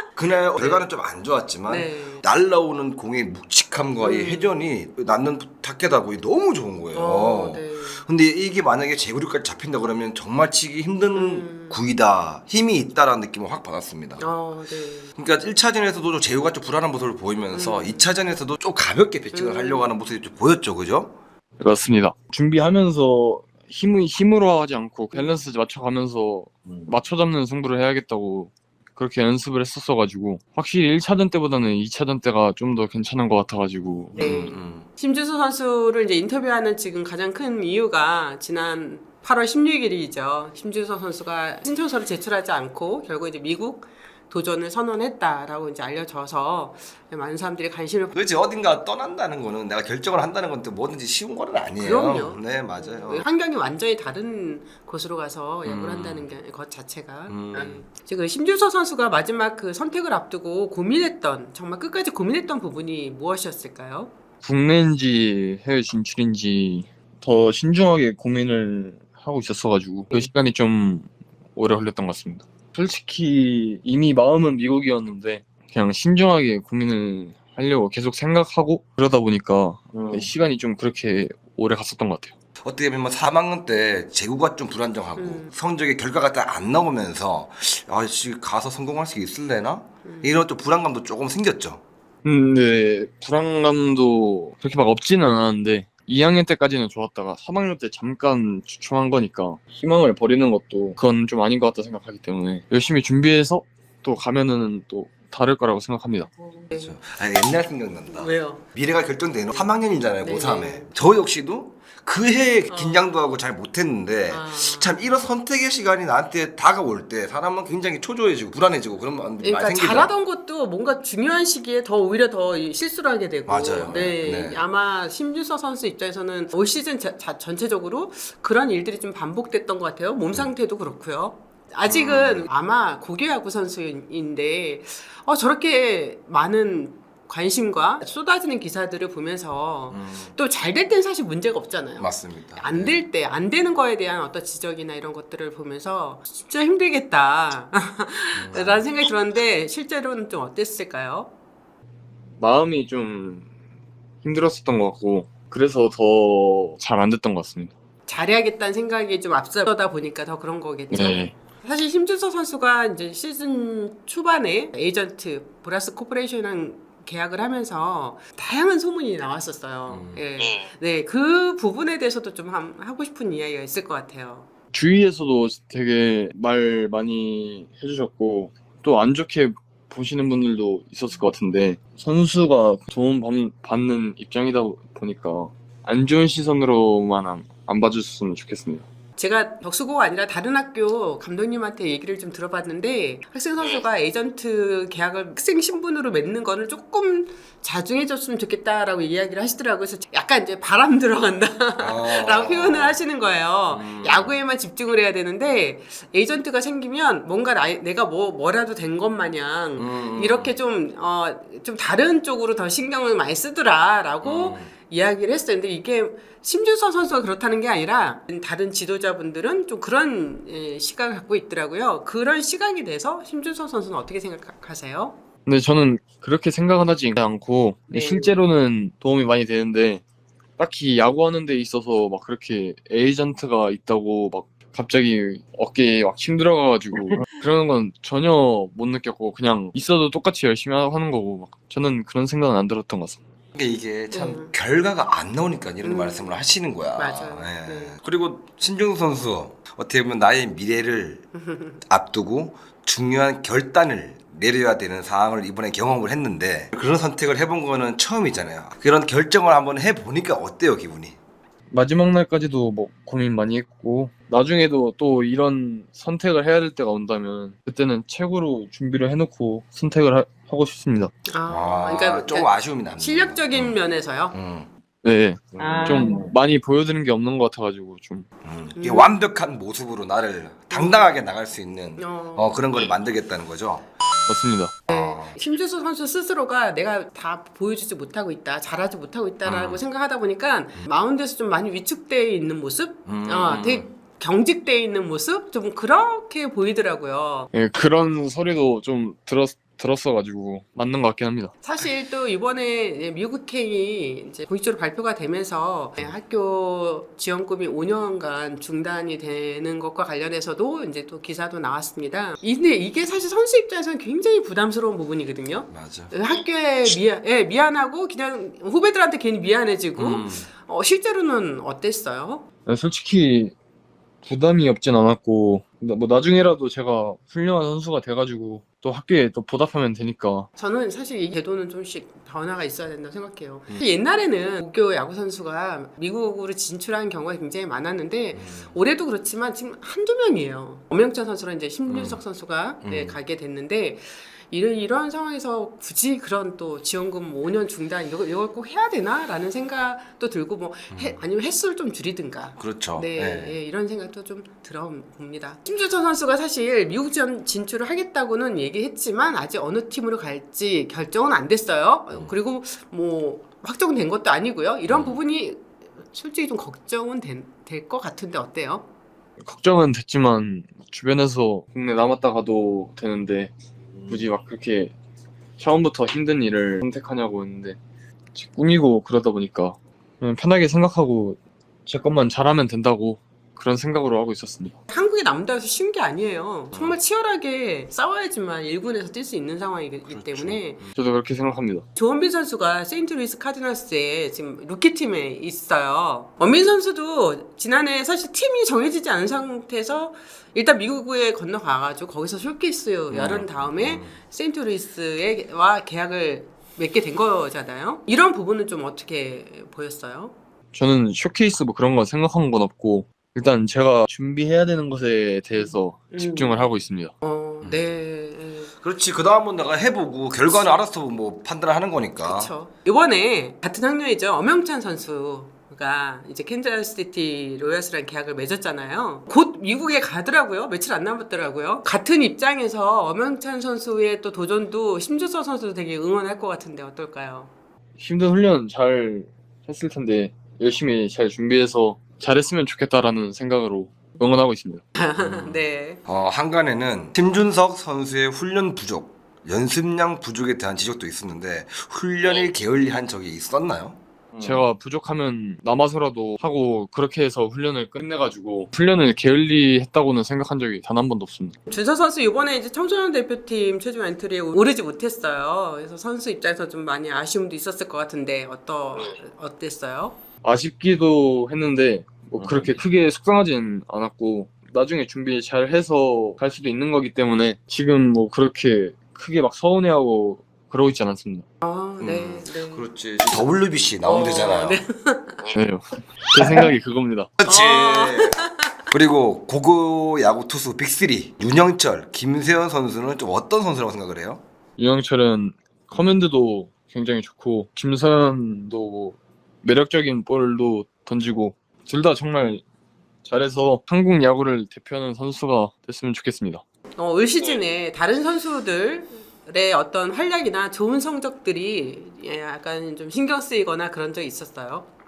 그날 결과는 좀 안 좋았지만 네. 날라오는 공의 묵직함과 이 음. 회전이 낳는 타케다고 너무 좋은 거예요. 어, 네. 근데 이게 만약에 제구력까지 잡힌다 그러면 정말 치기 힘든 음. 구이다 힘이 있다라는 느낌을 확 받았습니다 어, 네. 그러니까 1차전에서도 좀 제구가 좀 불안한 모습을 보이면서 음. 2차전에서도 좀 가볍게 배팅을 음. 하려고 하는 모습이 좀 보였죠 그죠? 맞습니다. 준비하면서 힘 힘으로 하지 않고 밸런스 맞춰가면서 맞춰 잡는 승부를 해야겠다고 그렇게 연습을 했었어가지고 확실히 1차전 때보다는 2차전 때가 좀 더 괜찮은 것 같아가지고 네. 음, 음. 심주수 선수를 이제 인터뷰하는 지금 가장 큰 이유가 지난 8월 16일이죠. 심주수 선수가 신청서를 제출하지 않고 결국 이제 미국 도전을 선언했다라고 이제 알려져서 많은 사람들이 관심을 그렇지 어딘가 떠난다는 거는 내가 결정을 한다는 건 또 뭐든지 쉬운 거는 아니에요 그럼요. 네 맞아요 환경이 완전히 다른 곳으로 가서 야구를 음. 한다는 게 것 자체가 음. 음. 지금 심주서 선수가 마지막 그 선택을 앞두고 고민했던 정말 끝까지 고민했던 부분이 무엇이었을까요? 국내인지 해외 진출인지 더 신중하게 고민을 하고 있었어가지고 그 시간이 좀 오래 걸렸던 것 같습니다. 솔직히 이미 마음은 미국이었는데 그냥 신중하게 고민을 하려고 계속 생각하고 그러다 보니까 시간이 좀 그렇게 오래 갔었던 것 같아요. 어떻게 보면 3학년 때 재구가 좀 불안정하고 음. 성적의 결과가 딱 안 나오면서 아씨 가서 성공할 수 있을래나 음. 이런 또 불안감도 조금 생겼죠 근데 불안감도 그렇게 막 없지는 않았는데 2학년 때까지는 좋았다가 3학년 때 잠깐 주춤한 거니까 희망을 버리는 것도 그건 좀 아닌 것 같다 생각하기 때문에 열심히 준비해서 또 가면은 또 다를 거라고 생각합니다. 네. 그렇죠. 아니 옛날 생각난다. 왜요? 미래가 결정되는 3학년이잖아요, 네. 고3에. 저 역시도 그해 긴장도 하고 잘 못했는데 아. 참 이런 선택의 시간이 나한테 다가올 때 사람은 굉장히 초조해지고 불안해지고 그런 마음들이 그러니까 많이 생기죠. 잘하던 것도 뭔가 중요한 시기에 더 오히려 더 이- 실수를 하게 되고 맞아요. 네, 네. 아마 심주서 선수 입장에서는 올 시즌 자, 자- 전체적으로 그런 일들이 좀 반복됐던 것 같아요. 몸 상태도 그렇고요. 아직은 음. 아마 고교 야구 선수인데 어, 저렇게 많은 관심과 쏟아지는 기사들을 보면서 음, 또 잘될땐 사실 문제가 없잖아요. 맞습니다. 안 될 때, 안 되는 거에 대한 어떤 지적이나 이런 것들을 보면서 진짜 힘들겠다. 라는 생각이 들었는데, 실제로는 좀 어땠을까요? 마음이 좀 힘들었었던 것 같고 그래서 더 잘 안 됐던 것 같습니다. 잘해야겠다는 생각이 좀 앞서다 보니까 더 그런 거겠죠. 네. 사실 심준서 선수가 이제 시즌 초반에 에이전트 보라스 코퍼레이션이랑 계약을 하면서 다양한 소문이 나왔었어요. 음. 예. 네, 그 부분에 대해서도 좀 함- 하고 싶은 이야기가 있을 것 같아요. 주위에서도 되게 말 많이 해주셨고 또 안 좋게 보시는 분들도 있었을 것 같은데 선수가 도움 받- 받는 입장이다 보니까 안 좋은 시선으로만 안, 안 봐줬으면 좋겠습니다. 제가 덕수고가 아니라 다른 학교 감독님한테 얘기를 좀 들어봤는데 학생 선수가 에이전트 계약을 학생 신분으로 맺는 거를 조금 자중해줬으면 좋겠다라고 이야기를 하시더라고요. 그래서 약간 이제 바람 들어간다라고 아. 표현을 하시는 거예요. 음. 야구에만 집중을 해야 되는데 에이전트가 생기면 뭔가 나, 내가 뭐 뭐라도 된 것 마냥 음. 이렇게 좀, 어, 좀 다른 쪽으로 더 신경을 많이 쓰더라라고 음. 이야기를 했어요. 근데 이게 심준서 선수가 그렇다는 게 아니라 다른 지도자분들은 좀 그런 예, 시각을 갖고 있더라고요. 그런 시각에 대해서 심준서 선수는 어떻게 생각하세요? 근데 저는 그렇게 생각은 하지 않고 네. 실제로는 도움이 많이 되는데 딱히 야구하는 데 있어서 막 그렇게 에이전트가 있다고 막 갑자기 어깨에 막 힘들어가가지고 그러는 건 전혀 못 느꼈고 그냥 있어도 똑같이 열심히 하는 거고 막 저는 그런 생각은 안 들었던 것 같습니다. 그러니까 이게 참 음. 결과가 안 나오니까 이런 음. 말씀을 하시는 거야. 맞아요. 예. 네. 그리고 신종 선수 어떻게 보면 나의 미래를 앞두고 중요한 결단을 내려야 되는 상황을 이번에 경험을 했는데 그런 선택을 해본 거는 처음이잖아요. 그런 결정을 한번 해보니까 어때요 기분이? 마지막 날까지도 뭐 고민 많이 했고 나중에도 또 이런 선택을 해야 될 때가 온다면 그때는 최고로 준비를 해놓고 선택을 하, 고 싶습니다. 아, 아, 그러니까, 조금 아쉬움이 남는. 실력적인 면에서요. 음. 네, 아. 좀 많이 보여드린 게 없는 것 같아가지고 좀 음. 이게 음. 완벽한 모습으로 나를 당당하게 나갈 수 있는 어. 어, 그런 걸 만들겠다는 거죠. 맞습니다. 아. 심준수 선수 스스로가 내가 다 보여주지 못하고 있다, 잘하지 못하고 있다라고 음. 생각하다 보니까 마운드에서 좀 많이 위축되어 있는 모습, 음, 어, 음. 되게 경직되어 있는 모습, 좀 그렇게 보이더라고요. 예, 그런 소리도 좀 들었 들었어가지고 맞는 것 같긴 합니다. 사실 또 이번에 이제 미국 K이 이제 보이조로 발표가 되면서 학교 지원금이 5년간 중단이 되는 것과 관련해서도 이제 또 기사도 나왔습니다. 근데 이게 사실 선수 입장에서는 굉장히 부담스러운 부분이거든요. 맞아. 학교에 미안, 예, 미안하고 그냥 후배들한테 괜히 미안해지고 음. 어, 실제로는 어땠어요? 예, 솔직히 부담이 없진 않았고 나- 뭐 나중에라도 제가 훌륭한 선수가 돼가지고 또 학교에 또 보답하면 되니까 저는 사실 이 제도는 좀씩 변화가 있어야 된다고 생각해요. 옛날에는 고교 야구 선수가 미국으로 진출하는 경우가 굉장히 많았는데 음. 올해도 그렇지만 지금 한두 명이에요. 엄영찬 선수랑 이제 심윤석 음. 선수가 네, 음. 가게 됐는데 이런 이런 상황에서 굳이 그런 또 지원금 5년 중단 이걸, 이걸 꼭 해야 되나라는 생각도 들고 뭐 해- 아니면 횟수를 좀 줄이든가 그렇죠. 네, 네. 예, 이런 생각도 좀 들어봅니다. 심주철 선수가 사실 미국 전 진출을 하겠다고는 얘기했지만 아직 어느 팀으로 갈지 결정은 안 됐어요. 어, 그리고 뭐 확정된 것도 아니고요. 이런 음. 부분이 솔직히 좀 걱정은 될 것 같은데 어때요? 걱정은 됐지만 주변에서 국내 남았다 가도 되는데 굳이 막 그렇게 처음부터 힘든 일을 선택하냐고 했는데 제 꿈이고 그러다 보니까 편하게 생각하고 제 것만 잘하면 된다고 그런 생각으로 하고 있었습니다. 한국에 남다해서 쉬운 게 아니에요. 정말 치열하게 싸워야지만 1군에서 뛸 수 있는 상황이기 그렇죠. 때문에 저도 그렇게 생각합니다. 조원빈 선수가 세인트루이스 카디널스에 지금 루키 팀에 있어요. 원빈 선수도 지난해 사실 팀이 정해지지 않은 상태에서 일단 미국에 건너가가지고 거기서 쇼케이스 열은 다음에 세인트루이스와 계약을 맺게 된 거잖아요. 이런 부분은 좀 어떻게 보였어요? 저는 쇼케이스 뭐 그런 거 생각한 건 없고 일단 제가 준비해야 되는 것에 대해서 음. 집중을 하고 있습니다. 어, 네. 그렇지 그 다음은 내가 해보고 결과는 알아서 뭐 판단하는 거니까. 그렇죠. 이번에 같은 학년이죠. 엄영찬 선수가 이제 캔자스시티 로얄스랑 계약을 맺었잖아요. 곧 미국에 가더라고요. 며칠 안 남았더라고요. 같은 입장에서 엄영찬 선수의 또 도전도 심주서 선수도 되게 응원할 것 같은데 어떨까요? 힘든 훈련 잘 했을 텐데 열심히 잘 준비해서 잘했으면 좋겠다라는 생각으로 응원하고 있습니다. 네. 어, 한간에는 심준석 선수의 훈련 부족, 연습량 부족에 대한 지적도 있었는데 훈련이 게을리한 적이 있었나요? 제가 부족하면 남아서라도 하고 그렇게 해서 훈련을 끝내가지고 훈련을 게을리 했다고는 생각한 적이 단 한 번도 없습니다. 준서 선수 이번에 이제 청소년 대표팀 최종 엔트리에 오르지 못했어요. 그래서 선수 입장에서 좀 많이 아쉬움도 있었을 것 같은데 어떠 어땠어요? 아쉽기도 했는데 뭐 그렇게 크게 속상하진 않았고 나중에 준비 잘 해서 갈 수도 있는 거기 때문에 지금 뭐 그렇게 크게 막 서운해하고 그러고 있지 않았습니다. 아, 네, 음, 네. 그렇지. WBC 나오면 어, 되잖아요. 네. 네. 제 생각이 그겁니다. 그렇지. 아. 그리고 고고 야구 투수 빅3 윤영철, 김세현 선수는 좀 어떤 선수라고 생각을 해요? 유영철은 커맨드도 굉장히 좋고 김서현도 뭐 매력적인 볼도 던지고 둘 다 정말 잘해서 한국 야구를 대표하는 선수가 됐으면 좋겠습니다. 어, 올 시즌에 다른 선수들 의 어떤 활약이나 좋은 성적들이 예, 약간 좀 신경 쓰이거나 그런 적 있었어요?